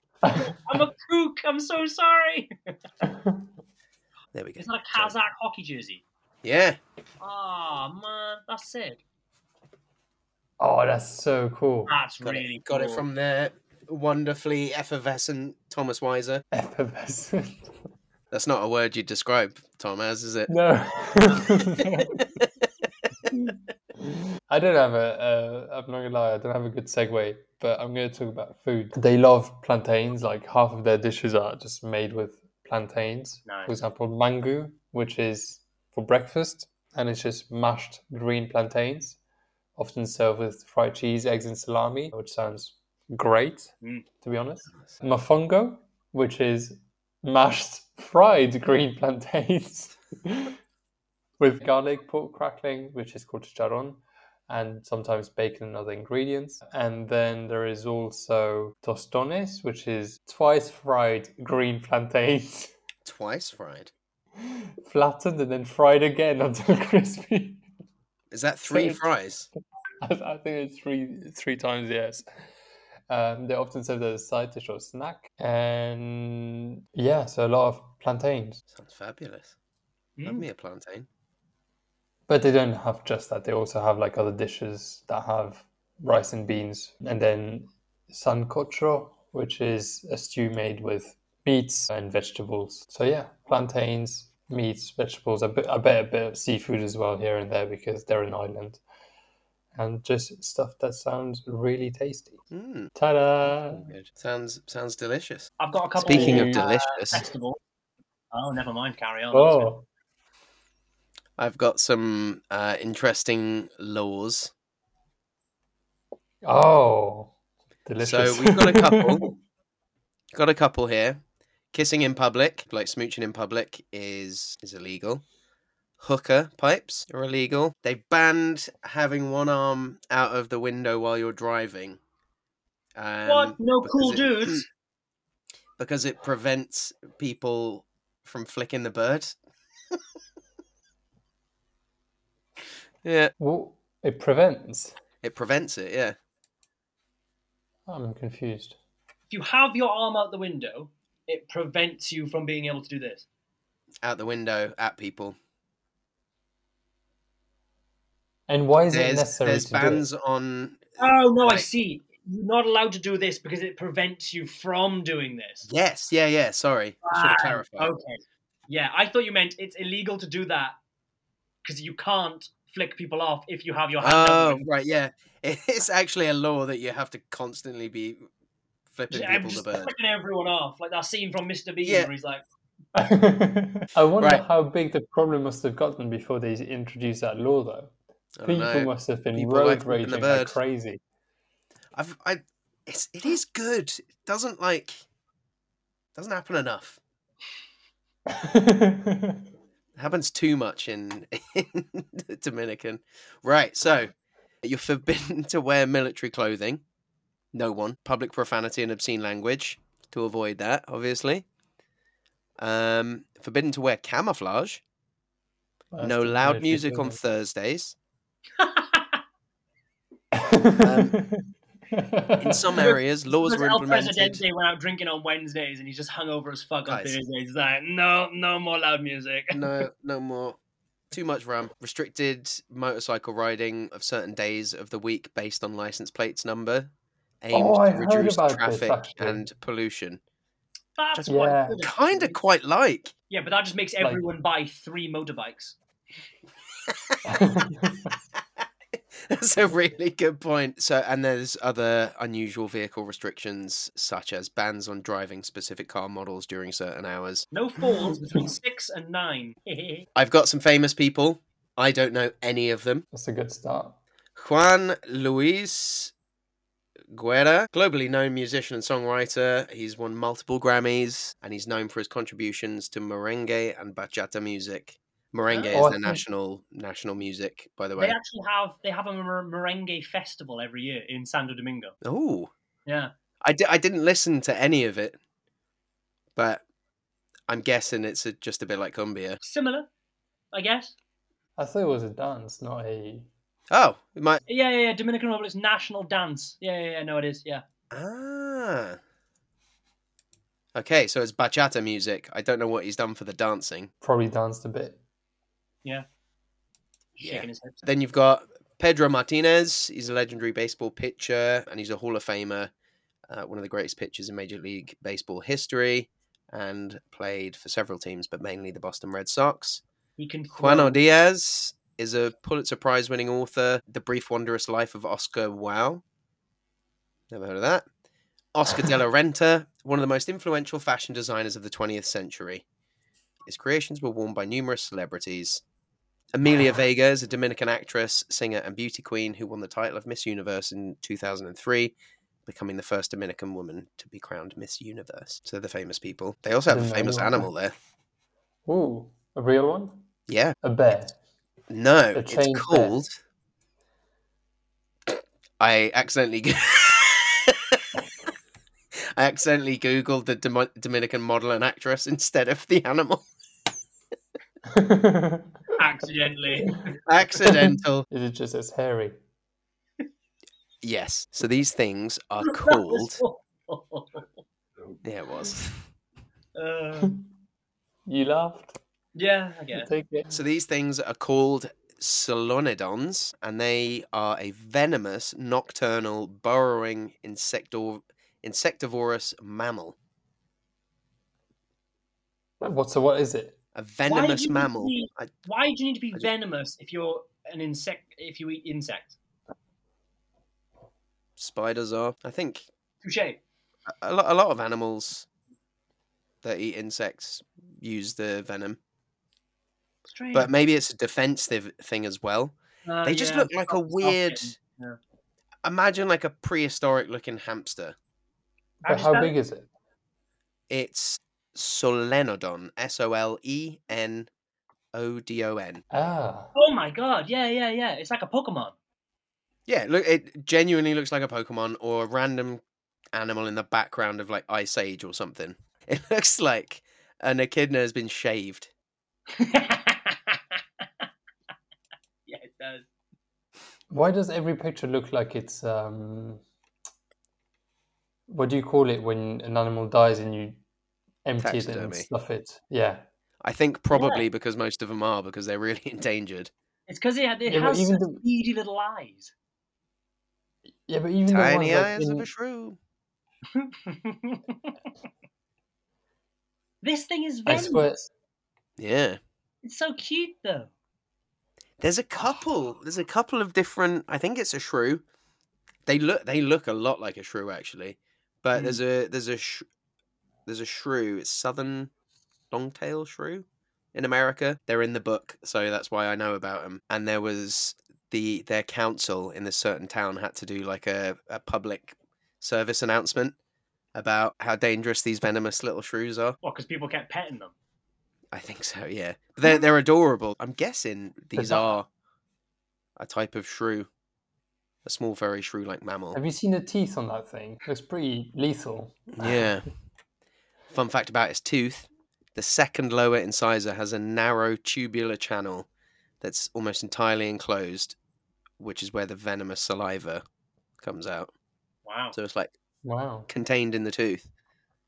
I'm a kook. I'm so sorry." There we go. It's not a Kazakh hockey jersey. Yeah. Ah man, that's sick. oh, that's so cool. That's Got, really it. got it cool. from there. Wonderfully effervescent Thomas Weiser. Effervescent. That's not a word you'd describe Tom as, is it? No. I don't have a, a. I'm not gonna lie. I don't have a good segue, but I'm gonna talk about food. They love plantains. Like half of their dishes are just made with plantains. Nice. For example, mango, which is for breakfast, and it's just mashed green plantains, often served with fried cheese, eggs, and salami, which sounds great Mm. to be honest. Mafungo, which is mashed fried green plantains with garlic, pork crackling, which is called chicharron, and sometimes bacon and other ingredients. And then there is also tostones, which is twice fried green plantains, Twice fried. flattened and then fried again until crispy. Is that three Same. fries? I I think it's three three times yes. Um, they often serve as a side dish or snack, and yeah, so a lot of plantains. Sounds fabulous. Love Mm. me a plantain. But they don't have just that; they also have like other dishes that have rice and beans, and then sancocho, which is a stew made with meats and vegetables. So yeah, plantains, meats, vegetables. A bit, I bet a bit of seafood as well here and there because they're an island, and just stuff that sounds really tasty. Mm, Ta-da! good. Sounds sounds delicious. I've got a couple. Speaking uh, of delicious, vegetables. Oh, never mind. Carry on. Oh, I've got some uh, interesting laws. oh, delicious. So we've got a couple. Got a couple here. Kissing in public, like smooching in public, is is illegal. Hooker pipes are illegal. They banned having one arm out of the window while you're driving. Um, what? No because cool it- dudes. because it prevents people from flicking the bird. yeah, Well, it prevents. it prevents it. Yeah, I'm confused. if you have your arm out the window, it prevents you from being able to do this. out the window at people. And why is it There's necessary there's to do it? bans on. Oh no, I Right. see. You're not allowed to do this because it prevents you from doing this. Yes, yeah, yeah. Sorry, I should have Ah, clarified. Okay. Yeah, I thought you meant it's illegal to do that because you can't flick people off if you have your hand out. the Oh, window. right, yeah. It's actually a law that you have to constantly be flipping Yeah, I'm people the just bird. flicking everyone off, like that scene from Mr. Bean Yeah. where he's like, I wonder Right. how big the problem must have gotten before they introduced that law, though. I don't People know. must have been People like road flipping the raging bird. like crazy. I've, I, it's, it is good. It doesn't like, doesn't happen enough. happens too much in, in the Dominican. Right, so you're forbidden to wear military clothing. No one. Public profanity and obscene language to avoid that, obviously. Um, forbidden to wear camouflage. no loud music on Thursdays. In some areas, laws "Because were El implemented. Presidente went out drinking on Wednesdays and he's just hungover as fuck on Guys. Thursdays. He's like, no, no more loud music. No, no more. Too much rum. Restricted motorcycle riding of certain days of the week based on license plates number. Aimed Oh, I to heard reduce about this, traffic actually. and pollution. That's Yeah. quite good, Kind actually. of quite like. Yeah, but that just makes Like- everyone buy three motorbikes. That's a really good point. So, and there's other unusual vehicle restrictions, such as bans on driving specific car models during certain hours. No falls between six and nine. I've got some famous people. I don't know any of them. That's a good start. Juan Luis Guerra, globally known musician and songwriter. He's won multiple Grammys and he's known for his contributions to merengue and bachata music. Merengue Oh, I is the think- national national music, by the they way. actually have they have a mer- merengue festival every year in Santo Domingo. Oh, Yeah, I, di- I didn't listen to any of it, but I'm guessing it's a, just a bit like Cumbia. Similar, I guess. I thought it was a dance, not a. Oh, it might. Yeah, yeah, yeah. Dominican Republic's national dance. Yeah, yeah, yeah. No, it is. Yeah. Ah. Okay, so it's bachata music. I don't know what he's done for the dancing. Probably danced a bit. Shaking Yeah. his hips. Then you've got Pedro Martinez. He's a legendary baseball pitcher and he's a Hall of Famer, uh, one of the greatest pitchers in Major League Baseball history, and played for several teams, but mainly the Boston Red Sox. He can Juan throw. Diaz is a Pulitzer Prize winning author, The Brief Wondrous Life of Oscar Wilde. Never heard of that. Oscar de la Renta, one of the most influential fashion designers of the 20th century. His creations were worn by numerous celebrities. Amelia Vega is a Dominican actress, singer, and beauty queen who won the title of Miss Universe in 2003, becoming the first Dominican woman to be crowned Miss Universe. So the famous people. They also have a Didn't know famous anyone. animal there. Ooh, a real one? Yeah. A bear. No, The it's chain bear. called. I accidentally. g- I accidentally googled the Domi- Dominican model and actress instead of the animal. accidentally. Accidental. Is it just as hairy? yes. So these things are That called. was awful. Yeah, it was. Uh, You laughed. yeah, I get it. Take it. So these things are called Solonidons, and they are a venomous, nocturnal, burrowing insector- insectivorous mammal. What? So what is it? A venomous you mammal. need- I, Why do you need to be I ju- venomous if you're an insect? If you eat insects, spiders are. I think touche. a lot, a lot of animals that eat insects use the venom, Strange. but maybe it's a defensive thing as well. Uh, They just yeah, look like a something. weird. yeah. Imagine like a prehistoric looking hamster. I But just how don't- big is it? It's Solenodon. S O L E N O D O N. Ah, Oh my god! Yeah, yeah, yeah. It's like a Pokemon. Yeah, look, it genuinely looks like a Pokemon or a random animal in the background of like Ice Age or something. It looks like an echidna has been shaved. yeah, it does. why does every picture look like it's um? What do you call it when an animal dies and you empty it and Taxidermy. stuff it? Yeah, I think probably because most of them are because they're really endangered. It's because it, it Yeah, but has even even the- beady little eyes. yeah, but even Tiny the ones eyes like of in- a shrew. this thing is I venomous. swear, Yeah. It's so cute though. There's a couple. There's a couple of different. I think it's a shrew. They look. They look a lot like a shrew actually. But there's a there's a sh- there's a shrew. It's southern longtail shrew in America. They're in the book, so that's why I know about them. And there was the their council in this certain town had to do like a, a public service announcement about how dangerous these venomous little shrews are. Well, because people kept petting them. I think so. Yeah, But they're they're adorable. I'm guessing these not- are a type of shrew, a small, very shrew-like mammal. have you seen the teeth on that thing? Looks pretty lethal. Yeah. Fun fact about its tooth: the second lower incisor has a narrow tubular channel that's almost entirely enclosed, which is where the venomous saliva comes out. Wow. So it's like Wow. contained in the tooth. Do